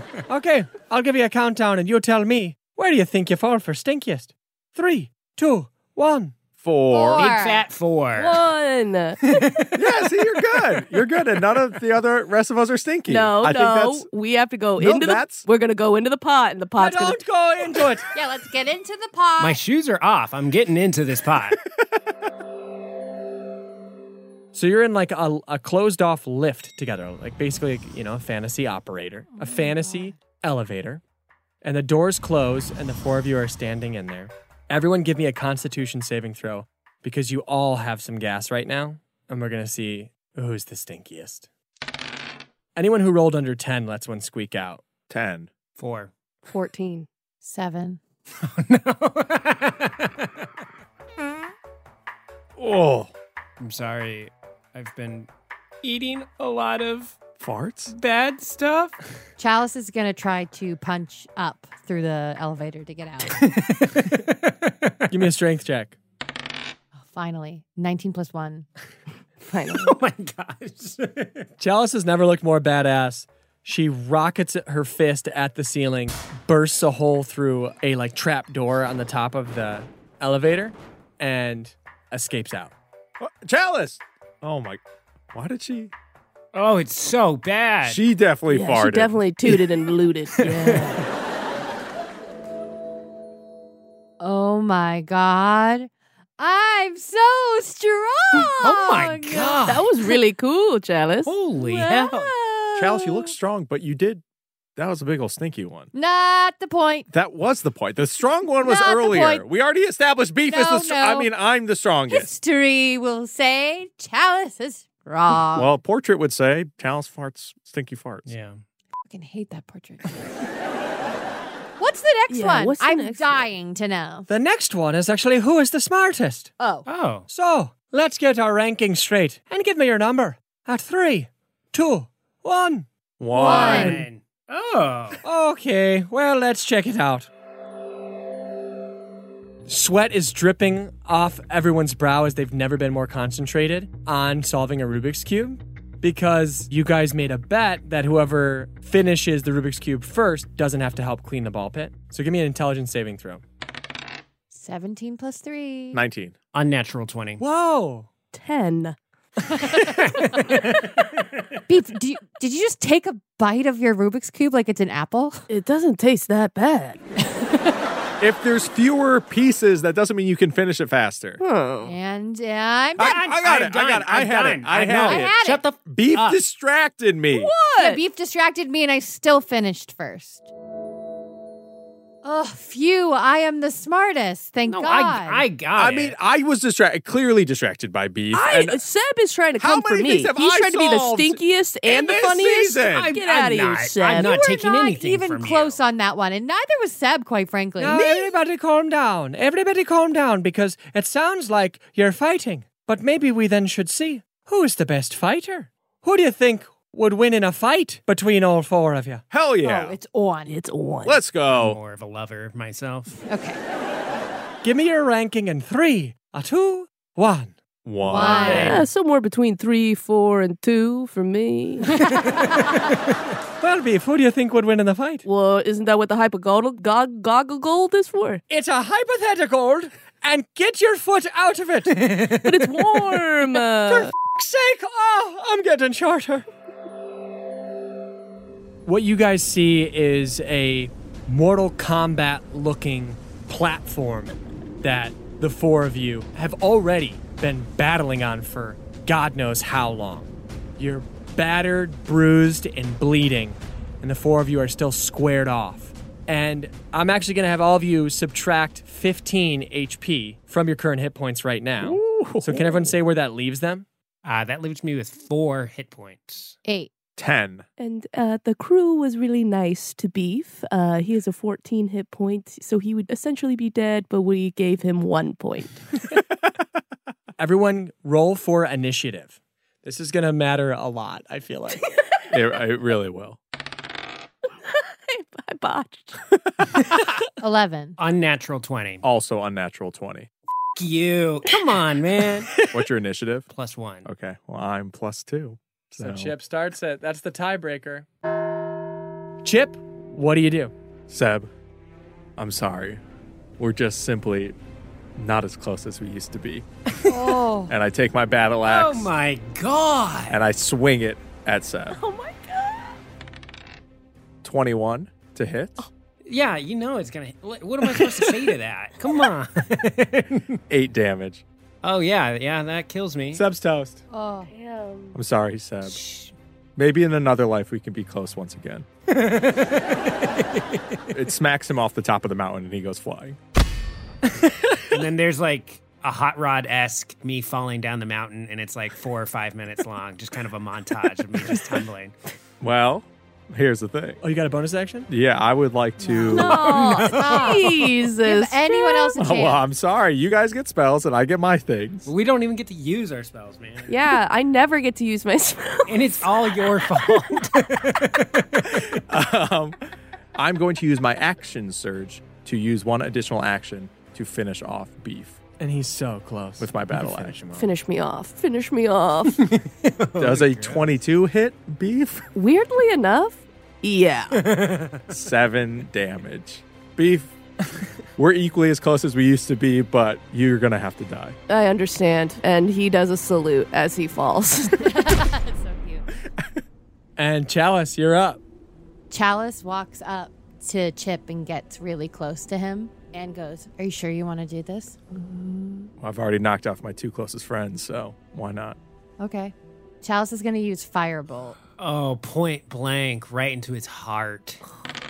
you. Okay, I'll give you a countdown and you tell me where do you think you fall for stinkiest? Three, two, one. Four. Four. Big fat four. One. yeah, see, you're good. You're good. And none of the other rest of us are stinky. No, I no. think we have to go No, into that's- the. We're gonna go into the pot, and the I pot's gonna. don't go into it. yeah, let's get into the pot. My shoes are off. I'm getting into this pot. So you're in like a, a closed off lift together, like basically, you know, a fantasy operator, Oh a fantasy elevator. And the doors close, and the four of you are standing in there. Everyone give me a constitution saving throw because you all have some gas right now. And we're going to see who's the stinkiest. Anyone who rolled under 10 lets one squeak out. that's ten. Four. Fourteen. Seven. Oh. I'm sorry. I've been eating a lot of Farts? bad stuff. Chalice is going to try to punch up through the elevator to get out. Give me a strength check. Finally, 19 plus one. Finally. Oh my gosh. Chalice has never looked more badass. She rockets her fist at the ceiling, bursts a hole through a like trap door on the top of the elevator, and escapes out. What? Chalice. Oh my. Why did she? oh, it's so bad. She definitely Yeah, farted. she definitely tooted and looted. Yeah. Oh my God. I'm so strong. oh my god. that was really cool, Chalice. Holy hell. Chalice, you Uh. look strong, but you did. That was a big old stinky one. Not the point. That was the point. The strong one was Not the earlier. point. We already established beef is No, the str- I no. mean, I'm the strongest. History will say Chalice is wrong. Well, portrait would say Chalice farts, stinky farts. I Yeah. fucking hate that portrait. what's the next Yeah, one? what's the I'm next one? dying to know. The next one is actually who is the smartest. Oh. Oh. So let's get our ranking straight and give me your number at three, two, one. Why? Man. Oh. Okay, well, let's check it out. Sweat is dripping off everyone's brow as they've never been more concentrated on solving a Rubik's Cube because you guys made a bet that whoever finishes the Rubik's Cube first doesn't have to help clean the ball pit. So give me an intelligence saving throw. 17 plus 3. 19. Unnatural 20. Whoa! Ten. Beats, do you, did you just take a bite of your Rubik's Cube like it's an apple? It doesn't taste that bad. If there's fewer pieces, that doesn't mean you can finish it faster. Oh. And uh, I'm I, done. I got I'm it. I got it. I done. had I'm done. it. I I'm had done. I had it. it. Shut the Beef up. distracted me. The beef distracted me and I still finished first. Oh, phew. I am the smartest. Thank No, God. I, I got I it. mean, I was distracted, clearly distracted by beef. I, and- Seb is trying to How come for many me. things have He's I trying to be the solved stinkiest in and the this funniest. season? I'm- Get I'm out of here, not- I'm Seb. You not- were taking not anything even from close you. on that one, and neither was Seb, quite frankly. Now, everybody calm down. Everybody calm down because it sounds like you're fighting. But maybe we then should see who is the best fighter. Who do you think would win in a fight between all four of you? Hell Oh, yeah. it's on. It's on. Let's I'm go. more of a lover myself. Okay. Give me your ranking in three, a two, one. One. Yeah, somewhere between three, four, and two for me. Well, Beef, who do you think would win in the fight? well, isn't that what the hypogoggle gog, goggle gold is for? It's a hypothetical, and get your foot out of it. For But it's warm. uh, sake, oh, I'm getting shorter. What you guys see is a Mortal Kombat looking platform that the four of you have already been battling on for God knows how long. You're battered, bruised, and bleeding, and the four of you are still squared off. And I'm actually going to have all of you subtract 15 HP from your current hit points right now. So, can everyone say where that leaves them? Uh, that leaves me with four hit points. Eight. Ten. and uh, the crew was really nice to Beef. Uh, he has a 14 hit point, so he would essentially be dead, but we gave him one point. Everyone, roll for initiative. This is going to matter a lot, I feel like. It, it really will. I botched. Eleven. Unnatural 20. Also unnatural 20. F- you. Come on, man. What's your initiative? Plus one. Okay. Well, I'm plus two. so, Chip starts it. That's the tiebreaker. Chip, what do you do? Seb, I'm sorry. We're just simply not as close as we used to be. Oh. And I take my battle Oh axe my god. and I swing it at Seb. Oh my god. 21 to hit. Yeah, you know it's gonna. What what am I supposed to say to that? Come on. Eight damage. oh yeah, yeah, that kills me. Seb's toast. oh. I'm sorry, Seb. Shh. Maybe in another life we can be close once again. it smacks him off the top of the mountain and he goes flying. and then there's like a hot rod esque me falling down the mountain, and it's like four or five minutes long, just kind of a montage of me just tumbling. Well, here's the thing. Oh, you got a bonus action? Yeah, I would like to. Oh, stop. Give Jesus. anyone else a chance. Well, I'm sorry. You guys get spells and I get my things. We don't even get to use our spells, man, Yeah, I never get to use my spell. and it's all your fault. Um, I'm going to use my action surge to use one additional action to finish off beef And he's so close. with my battle Finish action. Finish me off. Finish me off. Does Oh, a 22 hit beef? Weirdly enough, yeah. Seven damage. Beef, we're equally as close as we used to be, but you're going to have to die. I understand. And he does a salute as he falls. That's so cute. And Chalice, you're up. Chalice walks up to Chip and gets really close to him and goes, Are you sure you want to do this? I've already knocked off my two closest friends, so why not? Okay. Chalice is going to use Firebolt. oh, point blank, right into his heart.